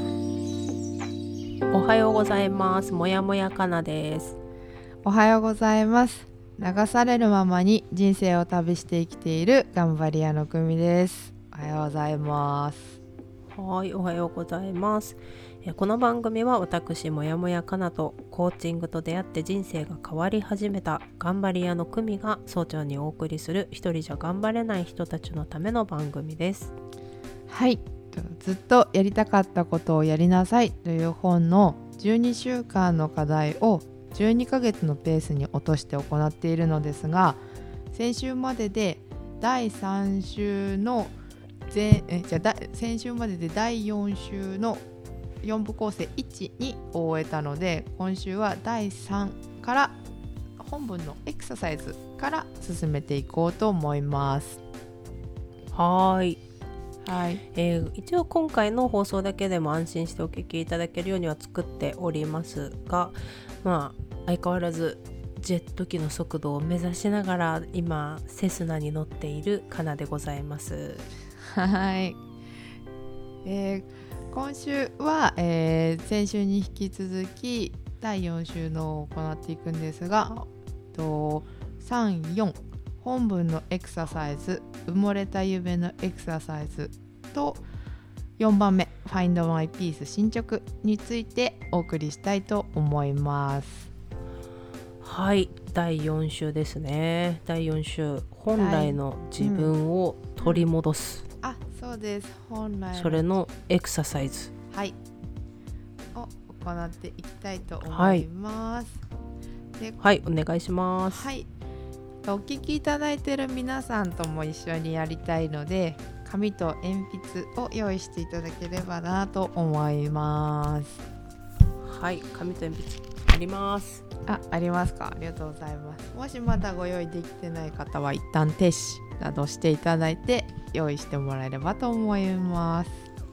おはようございます。もやもやかなです。おはようございます流されるままに人生を旅して生きている頑張り屋の組ですおはようございますはい、おはようございます。えーこの番組は私もやもやかなとコーチングと出会って人生が変わり始めた頑張り屋の組が総長にお送りする一人じゃ頑張れない人たちのための番組です。はいずっとやりたかったことをやりなさいという本の12週間の課題を12ヶ月のペースに落として行っているのですが先週までで第3週の前えじゃあだ先週までで第4週の4部構成12を終えたので今週は第3から本文のエクササイズから進めていこうと思います。はーい、はい、えー一応今回の放送だけでも安心してお聞きいただけるようには作っておりますがまあ相変わらずジェット機の速度を目指しながら今セスナに乗っているカナでございますはい、えー今週は、えー先週に引き続き第4週のを行っていくんですが34本文のエクササイズ埋もれた夢のエクササイズと4番目「Find My Peace 進捗」についてお送りしたいと思います。はい第4週ですね第4週本来の自分を取り戻す、あそうです本来のそれのエクササイズはい、を行っていきたいとは思いいます。はいお願いしますはい、お聞きいただいている皆さんとも一緒にやりたいので紙と鉛筆を用意していただければなと思いますはい、紙と鉛筆ありますあありますかありがとうございますもしまだご用意できてない方は一旦停止などしていただいて用意してもらえればと思います